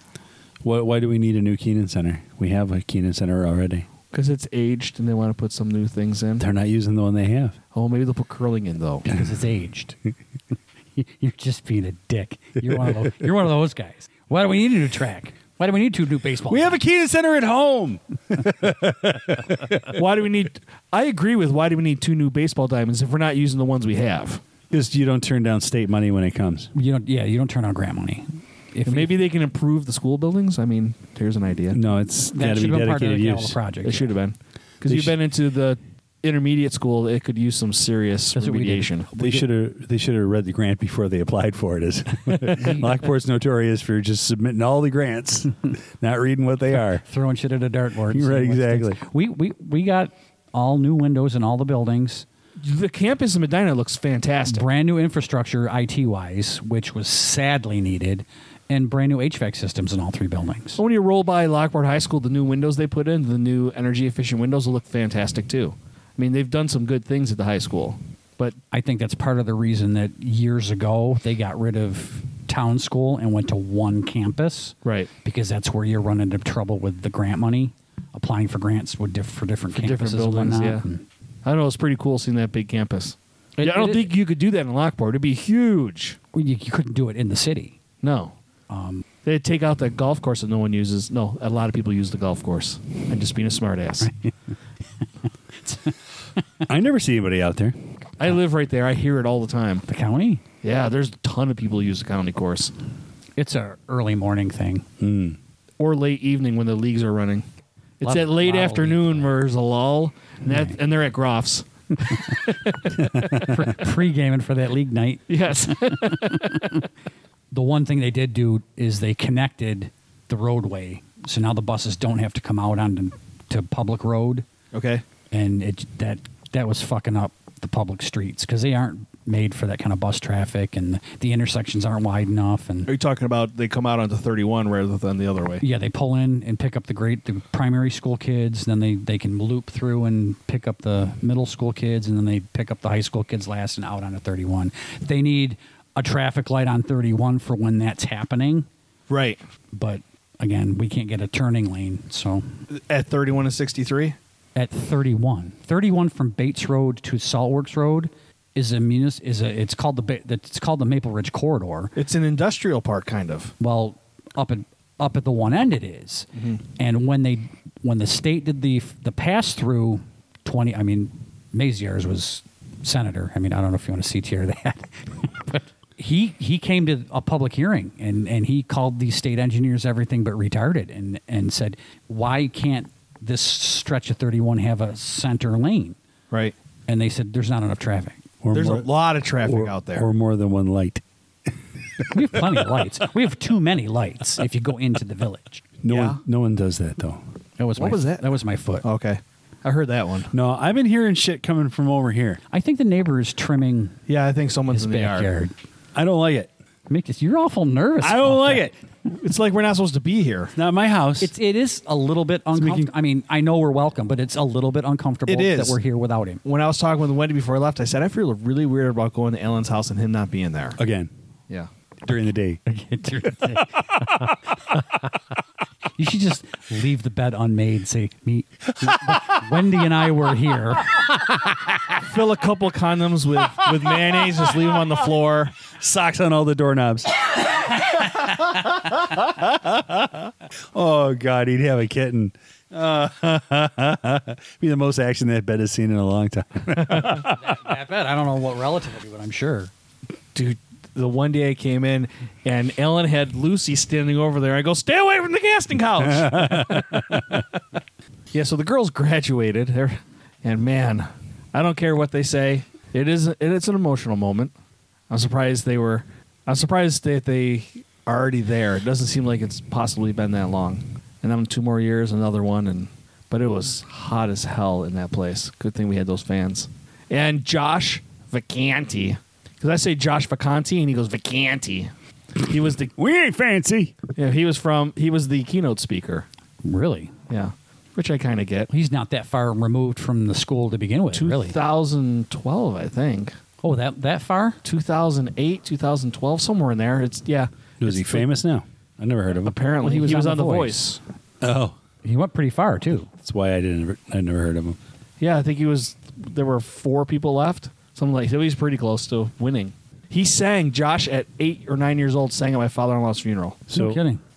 Why, why do we need a new Keenan Center? We have a Keenan Center already. Because it's aged and they want to put some new things in. They're not using the one they have. Oh, maybe they'll put curling in though. because it's aged. you're just being a dick. You're one of those. You're one of those guys. Why do we need a new track? Why do we need two new baseball? We have a teams? Keenan Center at home. why do we need? I agree with why do we need two new baseball diamonds if we're not using the ones we have? Just you don't turn down state money when it comes. You don't. Yeah, you don't turn on grant money. If And maybe they can improve the school buildings. I mean, here's an idea. No, it's got that to should be have been part of dedicated the capital use. project. it should have been because They you've sh- been into the intermediate school. It could use some serious That's what we did. remediation. They should have they should have read the grant before they applied for it. Is Lockport's notorious for just submitting all the grants, not reading what they are. throwing shit at a dartboard. and Right, seeing what sticks. exactly. We we we got all new windows in all the buildings, The campus in Medina looks fantastic. brand new infrastructure IT wise, which was sadly needed, and brand new HVAC systems in all three buildings. So when you roll by Lockport High School, the new windows they put in, the new energy efficient windows will look fantastic too. I mean, they've done some good things at the high school, but I think that's part of the reason that years ago they got rid of town school and went to one campus. Right. Because that's where you run into trouble with the grant money, applying for grants with diff- for different campuses different and buildings. whatnot. Yeah, And I don't know. It's pretty cool seeing that big campus. It- yeah, I don't it- think you could do that in Lockport. It'd be huge. well, you, you couldn't do it in the city. No, they'd take out that golf course that no one uses. No, a lot of people use the golf course. I'm just being a smartass. I never see anybody out there. I live right there. I hear it all the time. The county? Yeah, there's a ton of people who use the county course It's a early morning thing. or late evening when the leagues are running. It's Lot- that late lot of afternoon league. where there's a lull, and that and they're at Groff's. Pre gaming for that league night. Yes, The one thing they did do is they connected the roadway. So now the buses don't have to come out onto to public road. okay. and it that that was fucking up the public streets because they aren't made for that kind of bus traffic, and the intersections aren't wide enough. And Are you talking about they come out onto 31 rather than the other way? yeah, they pull in and pick up the great the primary school kids, then they they can loop through and pick up the middle school kids, and then they pick up the high school kids last and out onto 31. They need a traffic light on 31 for when that's happening, Right. but again, we can't get a turning lane, so At 31 and 63? at 31. 31 from Bates Road to Saltworks Road is a munis is a it's called the Ba- it's called the Maple Ridge corridor. It's an industrial park, kind of. Well, up at up at the one end it is. Mm-hmm. And when they when the state did the the pass through 20 I mean Maziar's was senator. I mean, I don't know if you want to CTR that. but he he came to a public hearing and and he called the state engineers everything but retarded and and said, "Why can't this stretch of 31 have a center lane?" Right. and they said there's not enough traffic. Or There's more- a lot of traffic or- out there. or more than one light. We have plenty of lights. We have too many lights if you go into the village. No Yeah. one, no one does that though. That was What my, was that? Oh, That was my foot. okay. I heard that one. No, I've been hearing shit coming from over here. I think the neighbor is trimming Yeah, I think someone's his in the yard. backyard. I don't like it. Make this. You're awful nervous. I don't about like that. it. It's like we're not supposed to be here. Not my house. It's it is a little bit uncomfortable. I mean, I know we're welcome, but it's a little bit uncomfortable It is. that we're here without him. When I was talking with Wendy before I left, I said I feel really weird about going to Ellen's house and him not being there. again Yeah. during the day. you should just leave the bed unmade. Say, me, Wendy and I were here. Fill a couple condoms with with mayonnaise, just leave them on the floor. Socks on all the doorknobs. oh God, he'd have a kitten. Uh, be the most action that bed has seen in a long time. I bet. I don't know what relative would be, but I'm sure. dude, the one day I came in and Ellen had Lucy standing over there. I go, stay away from the casting couch. yeah, so the girls graduated, They're- and man, I don't care what they say. It is it- it's an emotional moment. I'm surprised they were. I'm surprised that they are already there. It doesn't seem like it's possibly been that long. And then two more years, another one, and but it was hot as hell in that place. Good thing we had those fans. And Josh Vacanti, because I say Josh Vacanti, and he goes Vacanti. He was the We ain't fancy. yeah, he was from he was the keynote speaker. Really? Yeah, which I kind of get. He's not that far removed from the school to begin with, really. 2012, I think. Oh, that that far? 2008, 2012, somewhere in there. It's yeah. Was he It's- famous now? I never heard of him. Apparently, Well, he was, on, the voice. Oh, He went pretty far too. that's why I didn't. I never heard of him. Yeah, I think he was. There were four people left. Something like so he's pretty close to winning. He sang Josh at eight or nine years old. Sang at my father-in-law's funeral. So no kidding.